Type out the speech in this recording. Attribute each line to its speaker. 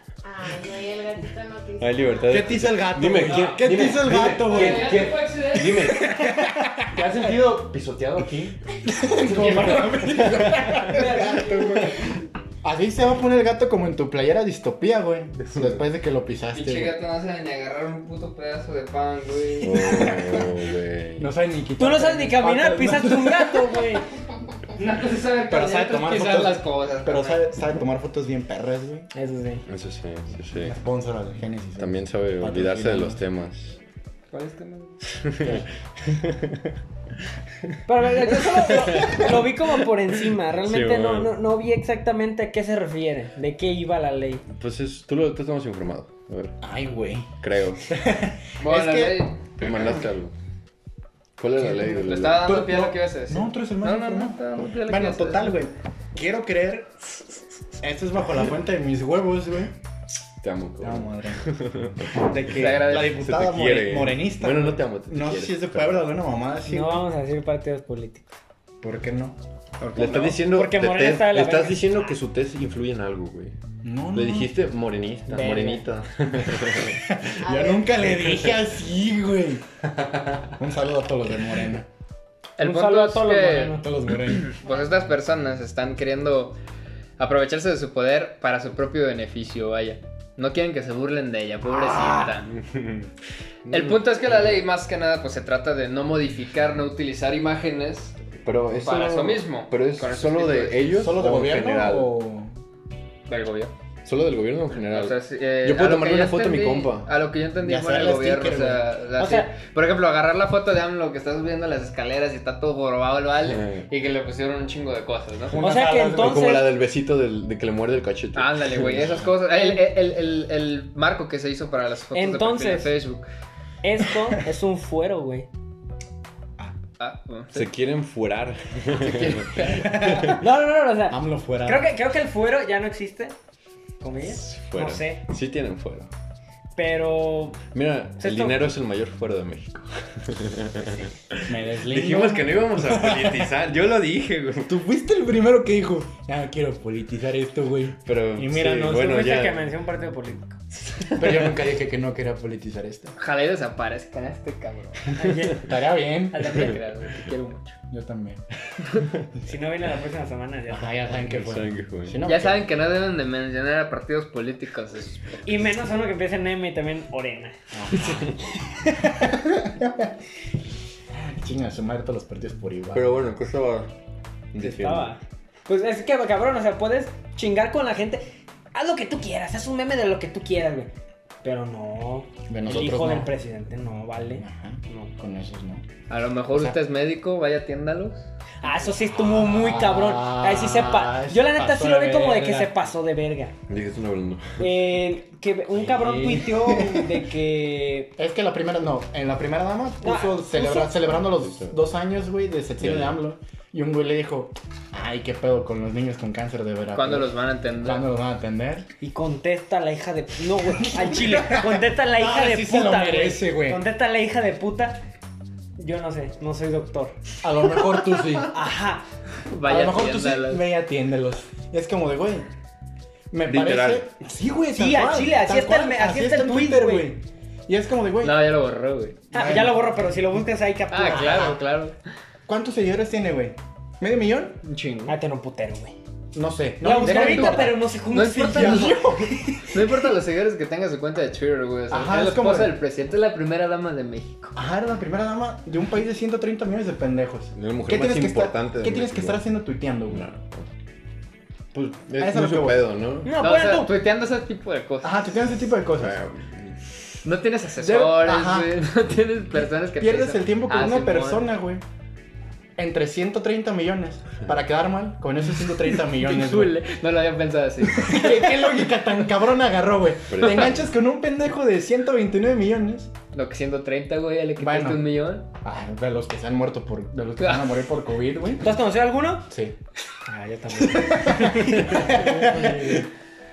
Speaker 1: Ay, no, y el gatito no quiso.
Speaker 2: Hay libertad.
Speaker 3: ¿Qué te hizo el gato?
Speaker 2: Eh, Dime,
Speaker 3: güey?
Speaker 2: ¿quién-
Speaker 3: ¿qué te
Speaker 2: dime,
Speaker 3: hizo el
Speaker 2: dime,
Speaker 3: gato, güey?
Speaker 2: ¿quién-
Speaker 4: Ya
Speaker 2: quién-
Speaker 4: fue accidente.
Speaker 2: Dime, ¿te has sentido pisoteado aquí?
Speaker 3: Así se va a poner el gato como en tu playera distopía, güey. Después de que lo pisaste.
Speaker 4: Pinche
Speaker 3: Este, güey. Oh.
Speaker 4: gato no sabe ni agarrar un puto pedazo de pan, güey.
Speaker 2: Oh,
Speaker 3: No sabe ni quitar.
Speaker 5: Tú no sabes ni caminar,
Speaker 3: patas,
Speaker 5: pisas un gato, güey.
Speaker 4: No se sabe
Speaker 3: Pero sabe
Speaker 4: caminar,
Speaker 3: tomar
Speaker 4: pisar
Speaker 3: fotos.
Speaker 4: las cosas.
Speaker 3: Pero
Speaker 4: carnal.
Speaker 3: sabe, sabe tomar fotos bien perras, güey.
Speaker 5: Eso sí.
Speaker 2: Eso sí, eso sí.
Speaker 3: Sponsor al Génesis.
Speaker 2: También sabe olvidarse de los temas.
Speaker 4: ¿Cuál es tu nombre?
Speaker 5: Pero a ver, yo solo lo, lo vi como por encima. Realmente
Speaker 2: Sí,
Speaker 5: no,
Speaker 2: bueno.
Speaker 5: no, no vi exactamente a qué se refiere, de qué iba la ley.
Speaker 2: Pues es, tú lo tú estamos informado. A ver,
Speaker 3: Ay, güey.
Speaker 2: creo.
Speaker 4: Bueno,
Speaker 3: que-
Speaker 4: ley.
Speaker 2: Te mandaste algo. ¿Cuál es la ley? de
Speaker 4: Te
Speaker 2: la-
Speaker 4: estaba dando
Speaker 3: Tú-
Speaker 4: pie a
Speaker 3: no,
Speaker 4: lo que ibas a decir.
Speaker 3: no, tú eres el más
Speaker 4: No, no, no.
Speaker 3: informado.
Speaker 4: estaba dando pie a lo que
Speaker 3: Bueno,
Speaker 4: ibas a
Speaker 3: total,
Speaker 4: decir.
Speaker 3: güey. Quiero creer. Esto es bajo la fuente de mis huevos, güey.
Speaker 2: Te amo.
Speaker 3: Te
Speaker 2: cabrón.
Speaker 3: amo, madre. De que
Speaker 4: Te agradezco.
Speaker 3: la
Speaker 2: Se te
Speaker 3: diputada more-
Speaker 2: quiere.
Speaker 3: morenista.
Speaker 2: Bueno,
Speaker 3: güey.
Speaker 2: no te amo. te
Speaker 3: no sé
Speaker 2: quiero.
Speaker 3: si es de Puebla o de una mamada así.
Speaker 5: No vamos a decir partidos políticos.
Speaker 3: ¿Por qué no?
Speaker 2: Le estás diciendo,
Speaker 5: Porque
Speaker 2: te-
Speaker 5: Morena
Speaker 2: te-
Speaker 5: está de la
Speaker 2: le estás
Speaker 5: verga.
Speaker 2: diciendo que su test influye en algo, güey.
Speaker 3: No, no.
Speaker 2: Le dijiste morenista,
Speaker 5: Verga.
Speaker 2: morenita.
Speaker 1: A
Speaker 3: Yo
Speaker 1: ver,
Speaker 3: nunca le dije así, güey. Un saludo a todos los de Morena.
Speaker 4: El
Speaker 5: Un
Speaker 4: punto
Speaker 5: saludo a
Speaker 4: es
Speaker 5: todos los
Speaker 4: que
Speaker 5: morenos.
Speaker 3: A todos los morenos.
Speaker 4: pues estas personas están queriendo aprovecharse de su poder para su propio beneficio, vaya. No quieren que se burlen de ella,
Speaker 5: Ah.
Speaker 4: pobrecita. El punto es que
Speaker 5: Mm.
Speaker 4: la ley más que nada pues se trata de no modificar, no utilizar imágenes.
Speaker 2: Pero es
Speaker 4: Para
Speaker 2: solo-
Speaker 4: eso mismo,
Speaker 2: Pero es
Speaker 4: con ese
Speaker 2: solo
Speaker 4: tipo
Speaker 2: de,
Speaker 4: de-
Speaker 2: ellos.
Speaker 3: ¿Solo de
Speaker 2: o en
Speaker 3: gobierno
Speaker 2: general?
Speaker 3: o...?
Speaker 4: Del gobierno.
Speaker 2: Solo del gobierno en general.
Speaker 4: O sea, si- eh,
Speaker 2: yo puedo
Speaker 4: a lo
Speaker 2: tomarle
Speaker 4: que
Speaker 2: una foto a mi
Speaker 4: entendí-
Speaker 2: compa.
Speaker 4: A lo que yo entendí
Speaker 3: Y
Speaker 4: fue en el
Speaker 3: hacerle
Speaker 4: gobierno.
Speaker 3: sticker,
Speaker 4: o sea, o sea,
Speaker 5: O
Speaker 4: sí.
Speaker 5: sea-
Speaker 4: por ejemplo, agarrar la foto de AMLO que está subiendo las escaleras y está todo jorobado el vale
Speaker 2: Sí.
Speaker 4: y que le pusieron un chingo de cosas, ¿no?
Speaker 5: O sea que
Speaker 3: alas, güey,
Speaker 2: O como
Speaker 5: entonces.
Speaker 2: la del besito del- de que le muerde el cachete.
Speaker 4: Ándale, güey, esas cosas. El, el- el- el- el marco que se hizo para las fotos de,
Speaker 5: Entonces-
Speaker 4: perfil de Facebook.
Speaker 5: Esto es un fuero, güey.
Speaker 4: Ah, bueno, sí.
Speaker 2: Se quieren furar.
Speaker 5: No, no, no, no, o sea.
Speaker 3: AMLO fuera.
Speaker 5: Creo que, creo que el fuero ya no existe. ¿Comillas?
Speaker 2: Fuera.
Speaker 5: No sé.
Speaker 2: Sí tienen fuero.
Speaker 5: Pero.
Speaker 2: Mira,
Speaker 5: Se
Speaker 2: el
Speaker 5: to-
Speaker 2: dinero es el mayor fuero de México.
Speaker 3: Me deslindo.
Speaker 2: Dijimos que no íbamos a politizar. Yo lo dije, güey.
Speaker 3: Tú fuiste el primero que dijo, ya quiero politizar esto, güey.
Speaker 2: Pero
Speaker 3: Y mira,
Speaker 2: sí,
Speaker 3: no,
Speaker 2: bueno,
Speaker 5: fuiste
Speaker 2: ya.
Speaker 5: que mencionó un partido político.
Speaker 3: Pero yo nunca dije que no quería politizar esto.
Speaker 4: Ojalá y desaparezcan a este cabrón.
Speaker 5: Ayer,
Speaker 3: Estaría bien.
Speaker 4: A la mierda, güey, te quiero mucho.
Speaker 3: Yo también.
Speaker 5: Si no viene la próxima semana, ya.
Speaker 3: Ajá, ya saben que fue.
Speaker 2: Saben que fue.
Speaker 3: Si no,
Speaker 4: ya
Speaker 3: ¿qué?
Speaker 4: saben que no deben de mencionar a partidos políticos. es-
Speaker 5: Y menos uno que empiece en M y también Orena.
Speaker 3: Ah, Chinga, su madre todos los partidos por igual.
Speaker 2: Pero bueno, ¿qué estaba diciendo?
Speaker 5: Estaba. Pues es que, cabrón, o sea, puedes chingar con la gente. Haz lo que tú quieras, haz un meme de lo que tú quieras, güey. Pero no.
Speaker 3: De
Speaker 5: el
Speaker 3: nosotros
Speaker 5: hijo
Speaker 3: no.
Speaker 5: del presidente no vale.
Speaker 3: Ajá.
Speaker 5: No.
Speaker 3: Con esos no.
Speaker 4: A lo mejor
Speaker 3: O sea-
Speaker 4: usted es médico, vaya atiéndalos.
Speaker 5: Ah, eso sí estuvo muy cabrón. Ahí sí se
Speaker 3: Ah,
Speaker 5: pa- Yo la neta sí lo vi como de que se pasó de verga.
Speaker 2: Dijiste una hablando.
Speaker 5: Eh, que un cabrón tuiteó de que.
Speaker 3: Es que la primera, no, en la primera dama puso
Speaker 5: Ah,
Speaker 3: celebra-
Speaker 5: puso-
Speaker 3: celebrando los dos años, güey, de sexenio de AMLO. Y un güey le dijo, ay, qué pedo con los niños con cáncer de
Speaker 2: Ah,
Speaker 3: verdad.
Speaker 4: ¿Cuándo los van a entender?
Speaker 3: ¿Cuándo los van a atender?
Speaker 5: Y contesta la hija de. No, güey, al chile. Contesta la hija
Speaker 3: Ah,
Speaker 5: de
Speaker 3: sí se
Speaker 5: puta.
Speaker 3: lo merece, güey.
Speaker 5: Contesta la hija de puta. Yo no sé, no soy doctor.
Speaker 3: A lo mejor tú sí.
Speaker 5: Ajá.
Speaker 4: Vaya,
Speaker 3: a lo mejor tú sí.
Speaker 4: tiéndalas.
Speaker 3: Ve y atiéndelos. Y es como de, güey. Me
Speaker 2: Literal.
Speaker 3: parece. Sí, güey.
Speaker 5: Sí,
Speaker 3: tal
Speaker 5: al
Speaker 3: cual,
Speaker 5: chile, así
Speaker 3: tal
Speaker 5: está el
Speaker 3: cual,
Speaker 5: me- así está el
Speaker 3: en
Speaker 5: tweet,
Speaker 3: Twitter,
Speaker 5: güey.
Speaker 3: Y es como de, güey.
Speaker 4: No, ya lo borró, güey.
Speaker 5: Ah, ya lo borro, pero si lo buscas ahí captura.
Speaker 4: Ah, claro, claro.
Speaker 3: ¿Cuántos seguidores tiene, güey? ¿Medio millón?
Speaker 4: Un chingo.
Speaker 5: Ah, tiene un putero, güey.
Speaker 3: No sé.
Speaker 5: la busqué
Speaker 4: deja
Speaker 5: ahorita,
Speaker 4: tú.
Speaker 5: pero no sé cómo
Speaker 4: No
Speaker 5: se
Speaker 4: importa,
Speaker 5: llama.
Speaker 4: No importa los seguidores que tenga su cuenta de Twitter, güey. O sea,
Speaker 3: Ajá,
Speaker 4: es la
Speaker 3: es como
Speaker 4: esposa
Speaker 3: de-
Speaker 4: del presidente, es la primera dama de México.
Speaker 3: Ajá, era la primera dama de un país de 130 millones de pendejos.
Speaker 2: Es la mujer
Speaker 3: ¿Qué
Speaker 2: más
Speaker 3: tienes, que estar,
Speaker 2: importante de
Speaker 3: ¿qué tienes que
Speaker 2: México.
Speaker 3: estar haciendo tuiteando, güey?
Speaker 2: Claro. Pues
Speaker 3: A
Speaker 2: es
Speaker 3: eso
Speaker 2: no
Speaker 3: lo que
Speaker 2: su
Speaker 3: voy.
Speaker 2: pedo, ¿no?
Speaker 5: No,
Speaker 4: No, o
Speaker 5: pon
Speaker 4: sea, pues-
Speaker 5: tú.
Speaker 4: tuiteando ese tipo de cosas.
Speaker 3: Ajá, tuiteando ese tipo de
Speaker 2: O
Speaker 3: cosas.
Speaker 2: sea,
Speaker 4: No tienes asesores,
Speaker 3: Ajá.
Speaker 4: güey. No tienes personas que te
Speaker 3: Pierdes
Speaker 4: dicen,
Speaker 3: el tiempo con
Speaker 4: "Ah,
Speaker 3: una
Speaker 4: Simón".
Speaker 3: persona, güey. Entre 130 millones. Para quedar mal con esos 130 millones. güey.
Speaker 4: Chule, ¿eh? No lo había pensado así.
Speaker 3: ¿Qué, qué lógica tan cabrón agarró, güey?
Speaker 2: Pero-
Speaker 3: Te enganchas con un pendejo de 129 millones.
Speaker 4: Lo que 130, güey, ya le quitaste
Speaker 3: Bueno.
Speaker 4: un millón.
Speaker 3: Ah, de los que se han muerto por. De los que se van a morir por COVID, güey.
Speaker 5: ¿Tú has conocido alguno?
Speaker 3: Sí.
Speaker 5: Ah, yo también.